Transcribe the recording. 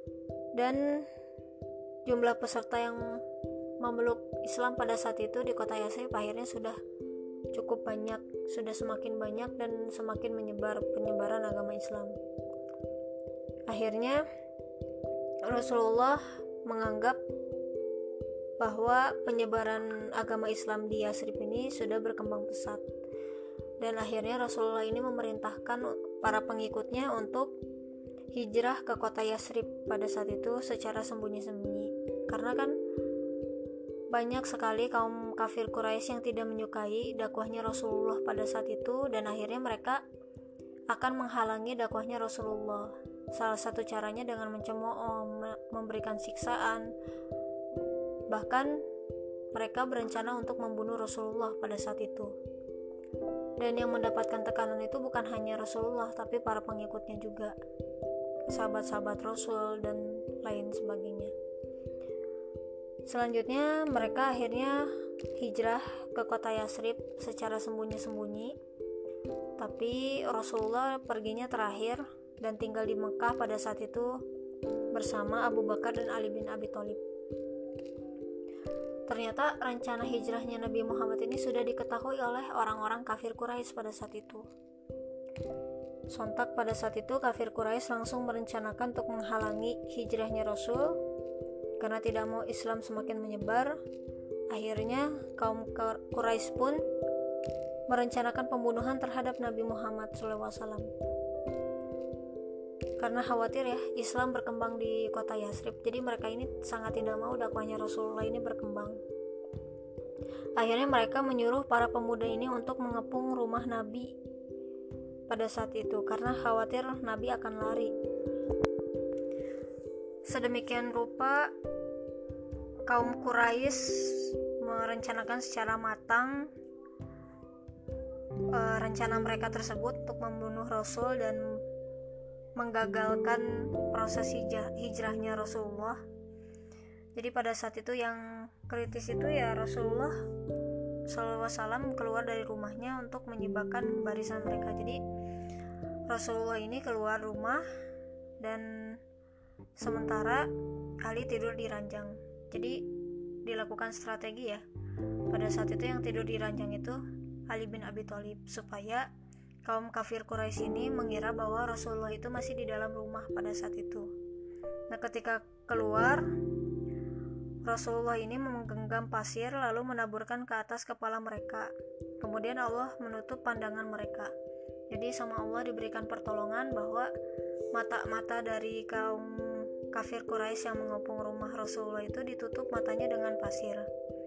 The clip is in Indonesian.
Dan jumlah peserta yang memeluk Islam pada saat itu di kota Yasrib akhirnya sudah cukup banyak, sudah semakin banyak dan semakin menyebar penyebaran agama Islam. Akhirnya Rasulullah menganggap bahwa penyebaran agama Islam di Yasrib ini sudah berkembang pesat. Dan akhirnya Rasulullah ini memerintahkan para pengikutnya untuk hijrah ke kota Yasrib pada saat itu secara sembunyi-sembunyi. Karena kan banyak sekali kaum kafir Quraisy yang tidak menyukai dakwahnya Rasulullah pada saat itu dan akhirnya mereka akan menghalangi dakwahnya Rasulullah. Salah satu caranya dengan mencemooh, memberikan siksaan. Bahkan mereka berencana untuk membunuh Rasulullah pada saat itu. Dan yang mendapatkan tekanan itu bukan hanya Rasulullah, tapi para pengikutnya juga. Sahabat-sahabat Rasul dan lain sebagainya. Selanjutnya, mereka akhirnya hijrah ke kota Yasrib secara sembunyi-sembunyi. Tapi Rasulullah perginya terakhir dan tinggal di Mekah pada saat itu bersama Abu Bakar dan Ali bin Abi Thalib. Ternyata rencana hijrahnya Nabi Muhammad ini sudah diketahui oleh orang-orang kafir Quraisy pada saat itu. Sontak pada saat itu kafir Quraisy langsung merencanakan untuk menghalangi hijrahnya Rasul karena tidak mau Islam semakin menyebar, akhirnya kaum Quraisy pun merencanakan pembunuhan terhadap Nabi Muhammad SAW karena khawatir ya Islam berkembang di kota Yasrib. Jadi mereka ini sangat tidak mau dakwahnya Rasulullah ini berkembang. Akhirnya mereka menyuruh para pemuda ini untuk mengepung rumah Nabi pada saat itu karena khawatir Nabi akan lari. Sedemikian rupa kaum Quraisy merencanakan secara matang e, rencana mereka tersebut untuk membunuh Rasul dan menggagalkan proses hijrahnya Rasulullah. Jadi pada saat itu yang kritis itu ya Rasulullah SAW keluar dari rumahnya untuk menyebabkan barisan mereka. Jadi Rasulullah ini keluar rumah dan sementara Ali tidur di ranjang. Jadi dilakukan strategi ya. Pada saat itu yang tidur di ranjang itu Ali bin Abi Thalib supaya Kaum kafir Quraisy ini mengira bahwa Rasulullah itu masih di dalam rumah pada saat itu. Nah, ketika keluar, Rasulullah ini menggenggam pasir lalu menaburkan ke atas kepala mereka. Kemudian Allah menutup pandangan mereka. Jadi sama Allah diberikan pertolongan bahwa mata-mata dari kaum kafir Quraisy yang mengepung rumah Rasulullah itu ditutup matanya dengan pasir.